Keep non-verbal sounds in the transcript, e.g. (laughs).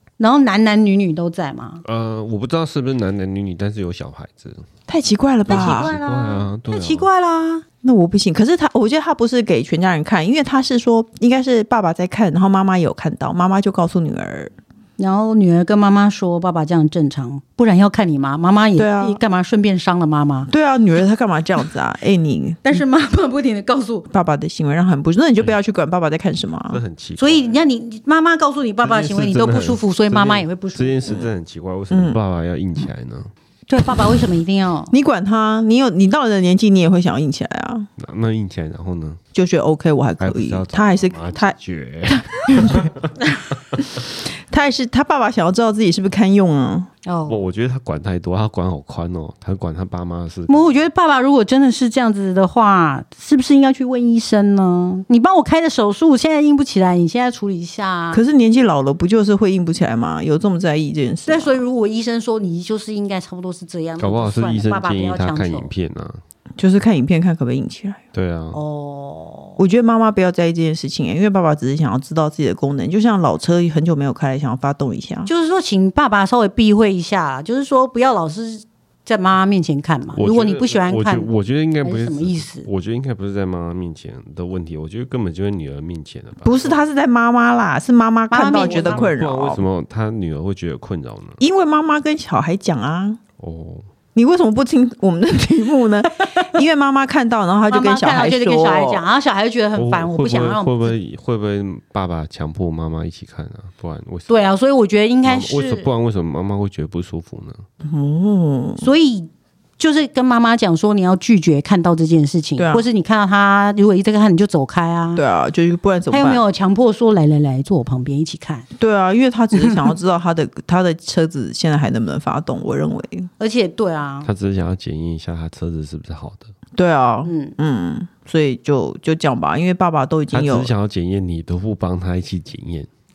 然后男男女女都在吗？呃，我不知道是不是男男女女，但是有小孩子，太奇怪了太吧！奇怪对啊啦，，对太啊奇。怪啦！那我不行。可是他，我觉得他不是给全家人看，因为他是说应该是爸爸在看，然后妈妈有看到，妈妈就告诉女儿。然后女儿跟妈妈说：“爸爸这样正常，不然要看你妈。妈妈也对啊你干嘛顺便伤了妈妈？对啊，女儿她干嘛这样子啊？哎、你但是妈妈不停的告诉，爸爸的行为让她很不适，那你就不要去管爸爸在看什么、啊这。很奇怪。所以你看你你妈妈告诉你爸爸的行为，你都不舒服，所以妈妈也会不舒这服。件事真的很奇怪，嗯为什么爸爸要硬起来呢？对，爸爸为什么一定要？你管他，你有你到了的年纪，你也会想要硬起来啊，那那硬起来，然后呢？就觉得 OK，我还可还不是以要。他还是他他决他还是他爸爸想要知道自己是不是堪用啊。我哦，我觉得他管太多，他管好宽哦，他管他爸妈的事。我我觉得爸爸如果真的是这样子的话，是不是应该去问医生呢？你帮我开的手术现在硬不起来，你现在处理一下、啊。可是年纪老了，不就是会硬不起来吗？有这么在意这件事吗？对，所以如果医生说你就是应该差不多是这样，搞不好是那就医算了生爸爸不建议要他强看求影片啊。就是看影片看可不可以硬起来。对啊，哦，我觉得妈妈不要在意这件事情、因为爸爸只是想要知道自己的功能，就像老车很久没有开了，想要发动一下。就是说，请爸爸稍微避讳一下啦，就是说不要老是在妈妈面前看嘛。我觉如果你得不喜欢我觉看得，我觉得应该不还是是什么意思我觉得应该不是在妈妈面前的问题，我觉得根本就是女儿面前的吧。不是，他是在妈妈啦，是妈妈看到觉得困不然为扰什。么他女儿会觉得困扰呢？因为妈妈跟小孩讲啊，哦，你为什么不听我们的题目 (laughs) 呢？因为妈妈看到，然后她就妈跟妈小看到孩就说，得跟小孩讲，然啊后小孩就觉得很烦，我会不想会让我会们不会会不会爸爸强迫妈妈一起看啊？不然为什么？对啊，所以我觉得应该妈妈为什是不，然为什么妈妈会觉得不舒服呢？所以。就是跟妈妈讲说你要拒绝看到这件事情，对啊或是你看到他如果一直看你就走开啊。对啊，就是不然怎他么又没办？有强迫说来来来坐我旁边一起看，对啊，因为他只是想要知道他的他的车子现在还能不能发动。我认为，而且对啊，嗯他只是想要检验一下他车子是不是好的，对啊，嗯嗯，所以就就这样吧，因为爸爸都已他经只有是想要检验你，都不帮他一起检验。